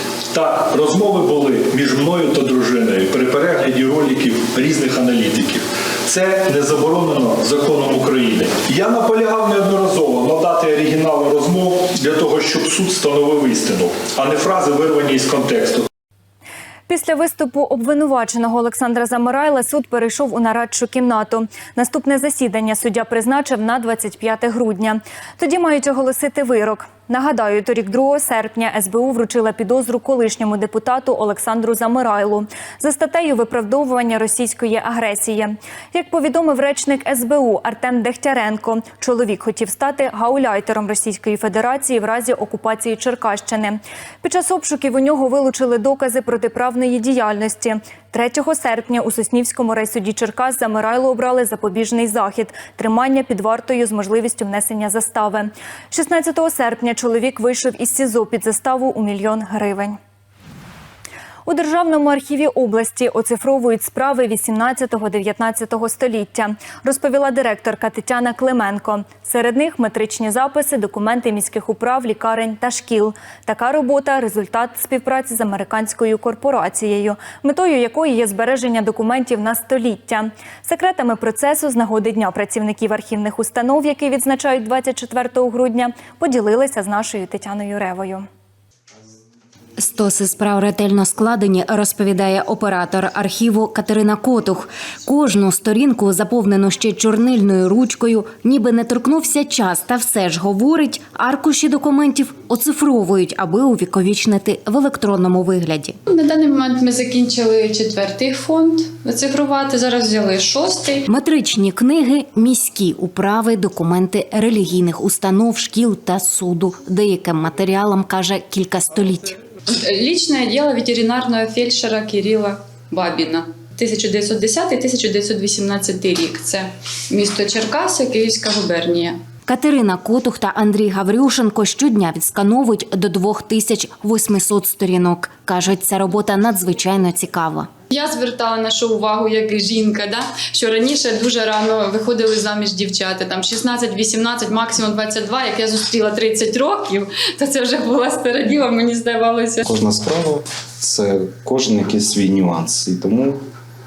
Так, розмови були між мною та дружиною при перегляді роликів різних аналітиків. Це не заборонено законом України. Я наполягав неодноразово надати оригінали розмов для того, щоб суд встановив істину, а не фрази вирвані із контексту. Після виступу обвинуваченого Олександра Замирайла суд перейшов у нарадчу кімнату. Наступне засідання суддя призначив на 25 грудня. Тоді мають оголосити вирок. Нагадаю, торік 2 серпня СБУ вручила підозру колишньому депутату Олександру Замирайлу за статтею виправдовування російської агресії. Як повідомив речник СБУ Артем Дехтяренко, чоловік хотів стати гауляйтером Російської Федерації в разі окупації Черкащини. Під час обшуків у нього вилучили докази протиправної діяльності. 3 серпня у Соснівському райсуді Черкас Замирайло обрали запобіжний захід тримання під вартою з можливістю внесення застави. 16 серпня чоловік вийшов із СІЗО під заставу у мільйон гривень. У Державному архіві області оцифровують справи 18-19 століття, розповіла директорка Тетяна Клименко. Серед них метричні записи, документи міських управ, лікарень та шкіл. Така робота результат співпраці з американською корпорацією, метою якої є збереження документів на століття. Секретами процесу з нагоди Дня працівників архівних установ, який відзначають 24 грудня, поділилися з нашою Тетяною Ревою. Стоси справ ретельно складені, розповідає оператор архіву Катерина Котух. Кожну сторінку заповнено ще чорнильною ручкою, ніби не торкнувся час, та все ж говорить, аркуші документів оцифровують, аби увіковічнити в електронному вигляді. На даний момент ми закінчили четвертий фонд оцифрувати. Зараз взяли шостий. Метричні книги, міські управи, документи релігійних установ, шкіл та суду. Деяким матеріалам каже кілька століть. Лічне дело ветеринарного фельдшера Кирила Бабіна. 1910-1918 рік. Це місто Черкаси, Київська губернія. Катерина Котух та Андрій Гаврюшенко щодня відскановують до 2800 сторінок. Кажуть, ця робота надзвичайно цікава. Я звертала нашу увагу як жінка, да? що раніше дуже рано виходили заміж дівчата, там 16-18, максимум 22. Як я зустріла 30 років, то це вже була стара діва, мені здавалося. Кожна справа це кожен якийсь свій нюанс. І тому